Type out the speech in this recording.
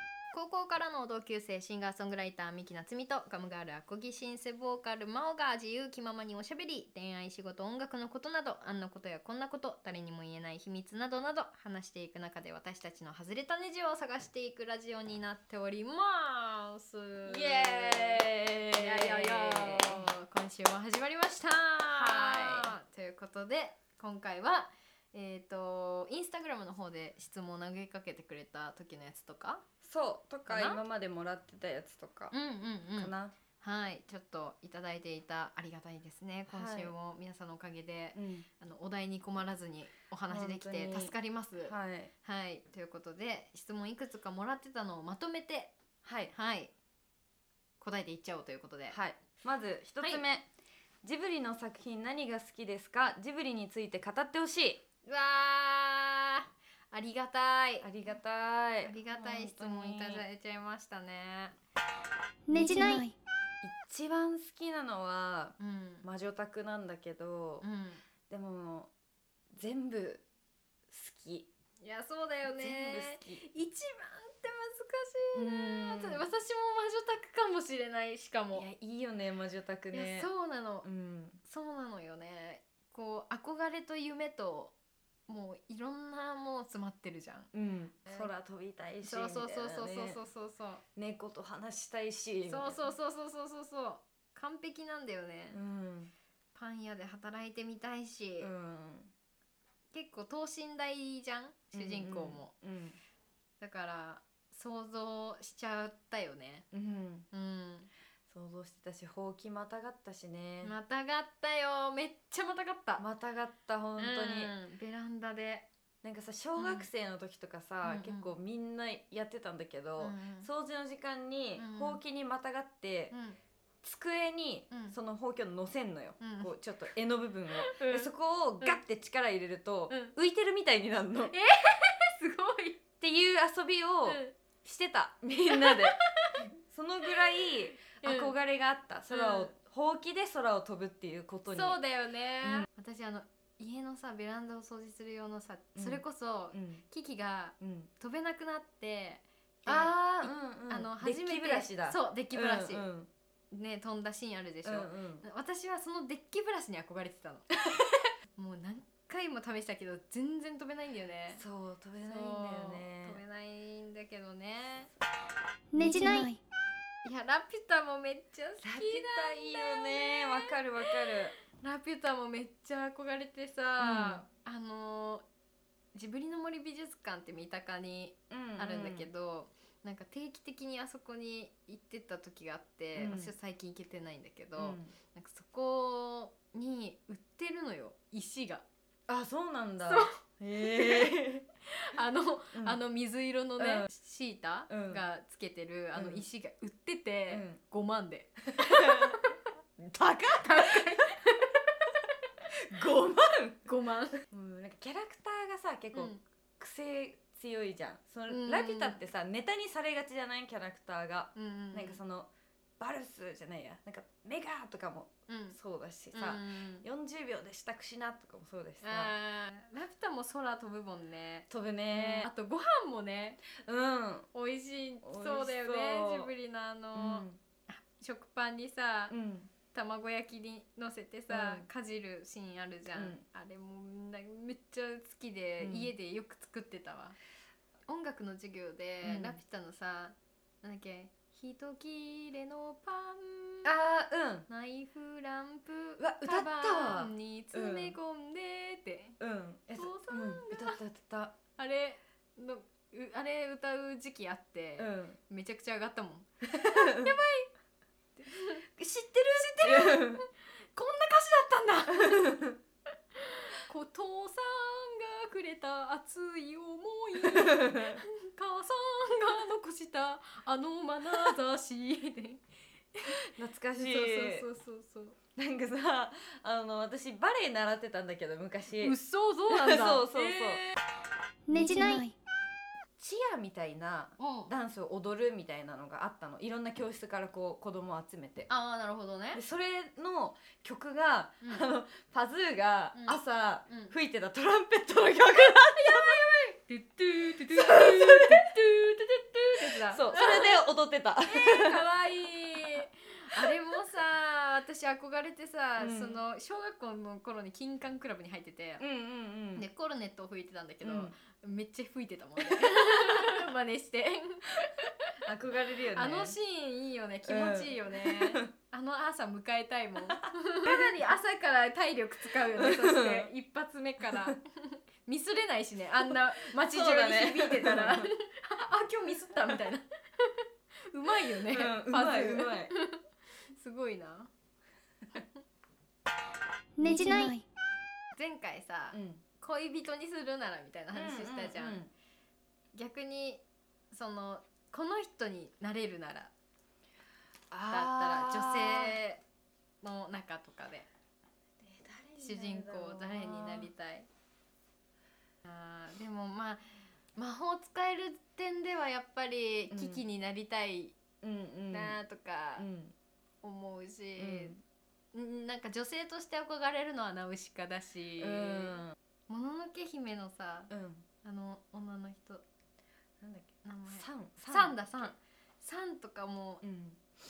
高校からの同級生シンガーソングライター三木夏実とガムガールアコギシンセボーカル真央が自由気ままにおしゃべり恋愛仕事音楽のことなどあんなことやこんなこと誰にも言えない秘密などなど話していく中で私たちの外れたネジを探していくラジオになっておりますイエーイいやいやいや今週も始まりましたはということで今回はえっ、とインスタグラムの方で質問を投げかけてくれた時のやつとかそうとかかな今までもらってたやつとかうんうんうんかな、はいちょっといただいていたありがたいですね今週も皆さんのおかげで、うんあのお題に困らずにお話できて本当に助かりますはい、はいということで質問いくつかもらってたのをまとめてはいはい答えていっちゃおうということで、はいまず一つ目、ジブリの作品何が好きですかジブリについて語ってほしいうわーありがたいありがたいありがたい質問いただいちゃいましたねねじない一番好きなのはうん、魔女宅なんだけど、うん、でも全部好きいやそうだよ全部ね好き一番って難しいなうん私も魔女宅かもしれないしかもいやいいよね魔女宅いねやそうなの、うんそうなのよねこう憧れと夢ともういろんなもう詰まってるじゃん、うん、空飛びたいし、そうそうそうそうみたいなねそうそうそう猫と話したいしそうそううそうそうそうそうそう完璧なんだよね、うん、パン屋で働いてみたいし、うん、結構等身大じゃん主人公も、うんだから想像しちゃったよねうん、うんうん想像してたしほうきまたがったしねまたがったよめっちゃまたがったまたがった本当に、うんベランダで、なんかさ小学生の時とかさ、うん結構みんなやってたんだけど、うん掃除の時間にうんほうきにまたがって、うん机にうんそのほうきを乗せんのよ、うんこうちょっと柄の部分を、うでんそこをガッて力入れると、う浮いてるみたいになるのっ すごい、ていう遊びをうんしてた、みん なでそのぐらいうん憧れがあった空を、うんほうきで空を飛ぶっていうことにそうだよね、私あの家のさベランダを掃除する用のさ、うんそれこそ、うんキキがうん、飛べなくなってあ、あーうんうんあのデ初ッめキてブラシだそうデッキブラシ、うんうんね飛んだシーンあるでしょ、うんうん私はそのデッキブラシに憧れて たのもう何回も試したけど全然飛べないんだよねそう飛べないんだよそう飛べねないんだけどねねじないいやラピュタもめっちゃ好きラなんピュタいいよねわかるわかるラピュタもめっちゃ憧れてさ、あのージブリの森美術館って三鷹にうんあるんだけど、なんか定期的にあそこに行ってた時があって、うん私は最近行けてないんだけど、うんなんかそこに売ってるのよ石があそうなんだそうへえ あの、うんあの水色のね、うんシータうんがつけてるあのうん石が売ってて、うん5万で高っ五万5万 うんなんかキャラクターがさ結構癖強いじゃんそうんのラピュタってさネタにされがちじゃないキャラクターがうんうんなんかそのバルスじゃないやなんかメガとかもうんそうだしうさん40秒で支度しなとかもそうだしさあーラピュタも空飛ぶもんね、飛ぶあねとご飯もねうん美味しい美味しそうそうだよねジブリのあうの、ん食パンにさ、うん卵焼きにのせてさ、うんかじるシーンあるじゃん、うんあれもなめっちゃ好きで、うん家でよく作ってたわ音楽の授業で、うんラピュタのさなんだっけ「ひと切れのパン」あーナイフランプうわ歌ったわカバンに詰め込んでって、うんうんえそお父さんうがん歌った歌ったあれのうあれ歌う時期あって、うんめちゃくちゃ上がったもん知ってる知ってるこんな歌詞だったんだお父さんがくれた熱い思い母さんが残したあの眼差し懐かしそういそうそうそうなんかさあの私バレエ習ってたんだけど昔うっそうそうなんだそうそうそうえーねじないチアみたいなうんダンスを踊るみたいなのがあったのいろんな教室からこう子供を集めてああなるほどねでそれの曲が、うんあのパズーがうん朝、うん吹いてたトランペットの曲トゥトゥトゥトゥトゥトゥだ そうそれで踊ってた可愛いあれもさ私憧れてさ、うんその小学校の頃に金管クラブに入っててう、んうんうんでコルネットを吹いてたんだけど、うんめっちゃ吹いてたもんね 真似して憧れるよね あのシーンいいよね気持ちいいよ ね、あの朝迎えたいもん かなり朝から体力使うよねそして 一発目からミスれないしねあんな街中そうだにね響いてた ら、あ今日ミスったみたいなうまいよね、うんうパズまいうまいす ごいなねじない前回さ、うん恋人にするならみたいな話したじゃん,、うう逆にそのこの人になれるならだあっーたら女性の中とかで主え誰人になるだろ公うな誰になりたいあーでもまあ魔法使える点ではやっぱりうん危機になりたいうんうんなとかうん思うし、んなんか女性として憧れるのはナウシカだしう、んもののけ姫のさうんあの女の人なんだっけ名前サンサンだサンサンとかもうん